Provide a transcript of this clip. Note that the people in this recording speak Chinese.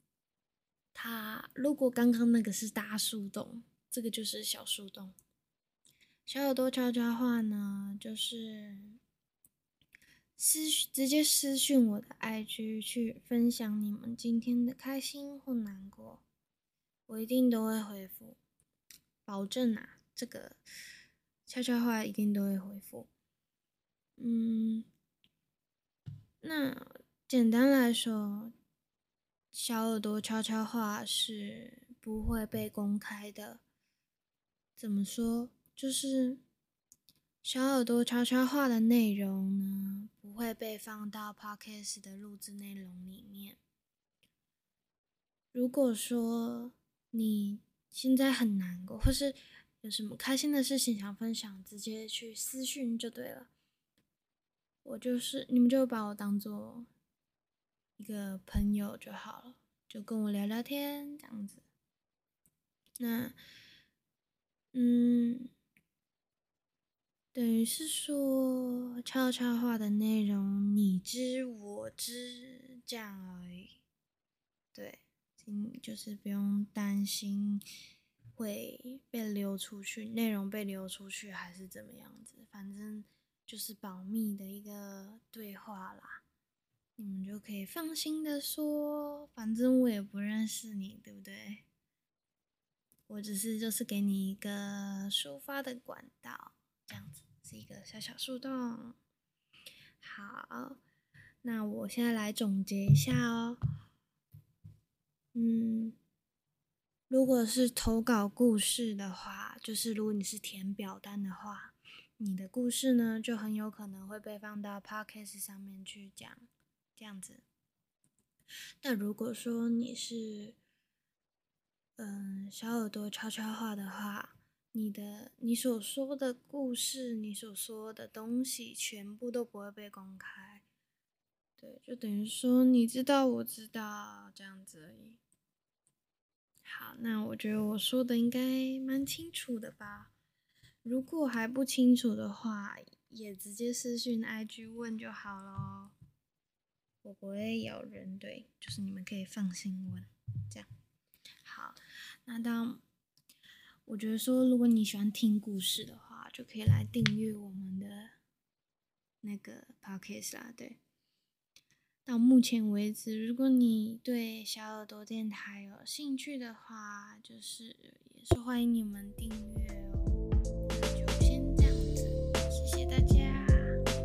它如果刚刚那个是大树洞，这个就是小树洞。小耳朵悄悄话呢，就是。私直接私讯我的 IG 去分享你们今天的开心或难过，我一定都会回复，保证啊，这个悄悄话一定都会回复。嗯，那简单来说，小耳朵悄悄话是不会被公开的。怎么说？就是。小耳朵悄悄话的内容呢，不会被放到 podcast 的录制内容里面。如果说你现在很难过，或是有什么开心的事情想分享，直接去私讯就对了。我就是你们就把我当做一个朋友就好了，就跟我聊聊天这样子。那，嗯。等于是说，悄悄话的内容你知我知这样而已。对，嗯，就是不用担心会被流出去，内容被流出去还是怎么样子，反正就是保密的一个对话啦。你们就可以放心的说，反正我也不认识你，对不对？我只是就是给你一个抒发的管道，这样子。是一个小小树洞。好，那我现在来总结一下哦。嗯，如果是投稿故事的话，就是如果你是填表单的话，你的故事呢就很有可能会被放到 podcast 上面去讲，这样子。那如果说你是，嗯，小耳朵悄悄话的话。你的你所说的故事，你所说的东西，全部都不会被公开。对，就等于说你知道，我知道这样子而已。好，那我觉得我说的应该蛮清楚的吧？如果还不清楚的话，也直接私信 IG 问就好咯。我不会咬人，对，就是你们可以放心问，这样。好，那当。我觉得说，如果你喜欢听故事的话，就可以来订阅我们的那个 podcast 啦。对，到目前为止，如果你对小耳朵电台有兴趣的话，就是也是欢迎你们订阅哦。